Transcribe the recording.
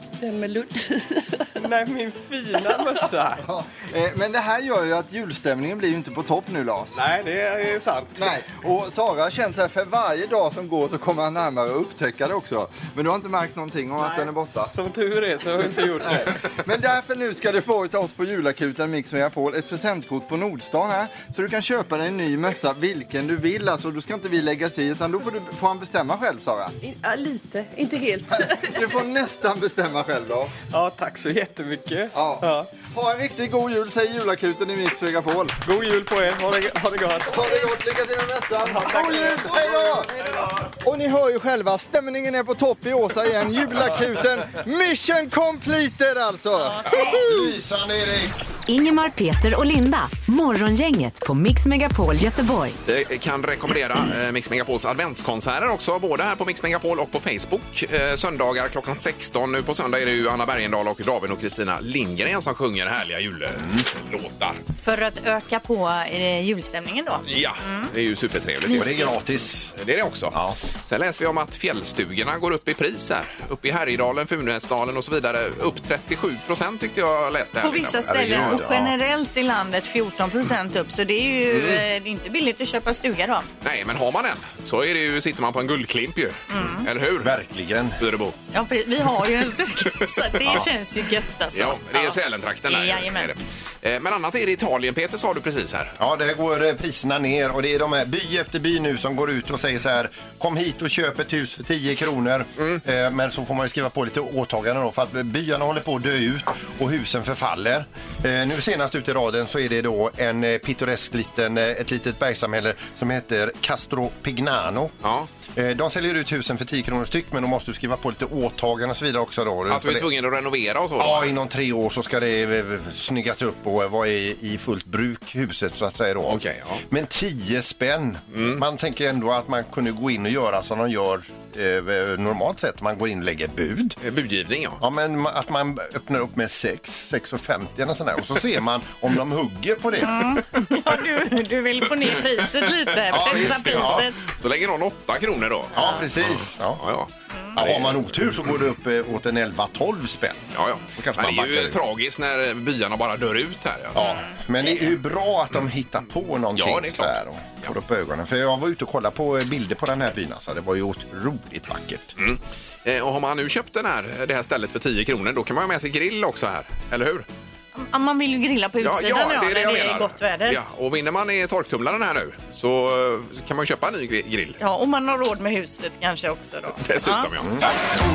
Den med ludd Nej, min fina mössa. Ja, eh, men det här gör ju att julstämningen blir ju inte på topp nu Lars. Nej, det är sant. Nej, och Sara känner så här för varje dag som går så kommer han närmare att upptäcka det också. Men du har inte märkt någonting om att den är borta. Som tur är så har jag inte gjort det. Men därför nu ska du få utav oss på julakuten Mix Megapol ett presentkort på Nordstan här. Så du kan köpa dig en ny mössa vilken du vill alltså. Då ska inte vi lägga sig i utan då får, du, får han bestämma själv Sara. In, ja, lite, inte helt. Du får nästan bestämma själv Lars. Ja, tack så jättemycket. Ja. Ja. Ha en riktigt god jul säger julakuten i Mix Megapol. God jul på er. Ha det, ha det gott. Ha det gott, lycka till med mässan! God jul! Hej då! Och ni hör ju själva, stämningen är på topp i Åsa igen. Julakuten, mission completed alltså! Lysande Erik! Ingemar, Peter och Linda. Morgongänget på Mix Megapol Göteborg. Eh, kan rekommendera eh, Mix Megapols adventskonserter också, både här på Mix Megapol och på Facebook. Eh, Söndagar klockan 16. Nu på söndag är det ju Anna Bergendahl och David och Kristina Lindgren som sjunger härliga jullåtar. För att öka på eh, julstämningen då. Ja, det är ju supertrevligt. Mm. Och det är gratis. Det är det också. Sen läser vi om att fjällstugorna går upp i pris här. Upp i Härjedalen, Funäsdalen och så vidare. Upp 37 procent tyckte jag läste här. På vissa ställen och Herregud, ja. generellt i landet 14 procent upp. Så det är ju Mm. eh, det är inte billigt att köpa stuga då. Nej, men har man en så är det ju, sitter man på en guldklimp ju. Mm. Eller hur? Verkligen. Fyrebo. Ja, precis. vi har ju en stuga så det Ja. känns ju gött alltså. Ja, det är Sälentrakten där. Jajamän. Är det. Eh, Men annat är det Italien, Peter, sa du precis här. Ja, där går eh, priserna ner och det är de här by efter by nu som går ut och säger så här kom hit och köp ett hus för 10 kronor. Mm. Eh, Men så får man ju skriva på lite åtaganden då för att byarna håller på att dö ut och husen förfaller. Eh, Nu senast ut i raden så är det då en eh, pittoresk liten, eh, ett litet bergssamhälle som heter Castro Pignano. Eh, De säljer ut husen för 10 kronor styck men då måste du skriva på lite åtaganden och så vidare också då. Att vi För är det- tvungna att renovera och så. då. Ja, inom tre år så ska det eh, snyggas upp och vara i, i fullt bruk huset så att säga då. Men 10 spänn. Mm. Man tänker ändå att man kunde gå in och göra som de gör eh, normalt sett. Man går in och lägger bud. Budgivning ja. Ja, men ma- att man öppnar upp med 6, 6,50 eller sån där. Och så ser man om de hugger på det. Ja, du, du vill få ner priset lite, Ja, pressa visst, ja. priset. Så lägger någon 8 kronor då. Ja, precis. Ja. Ja, Ja, har man otur så går det upp eh, åt en 11-12 spänn. Ja, ja. Då kanske Men man det är ju backar ur. tragiskt när eh, byarna bara dör ut här. alltså. Ja. Men det är ju bra att de hittar på någonting Ja, det är klart. så här och får upp ögonen. För jag var ute och kollade på eh, bilder på den här byn alltså. Det var ju otroligt vackert. Mm. Eh, Och har man nu köpt den här, det här stället för 10 kronor, då kan man ha med sig grill också här. Eller hur? Ja, Man vill ju grilla på Ja, utsidan ja, det är när det jag det är menar. gott väder. Ja, Ja. och vinner man i torktumlaren här nu så eh, kan man ju köpa en ny gri- grill. och man har råd med huset kanske också då. Dessutom ja. Mm. ja.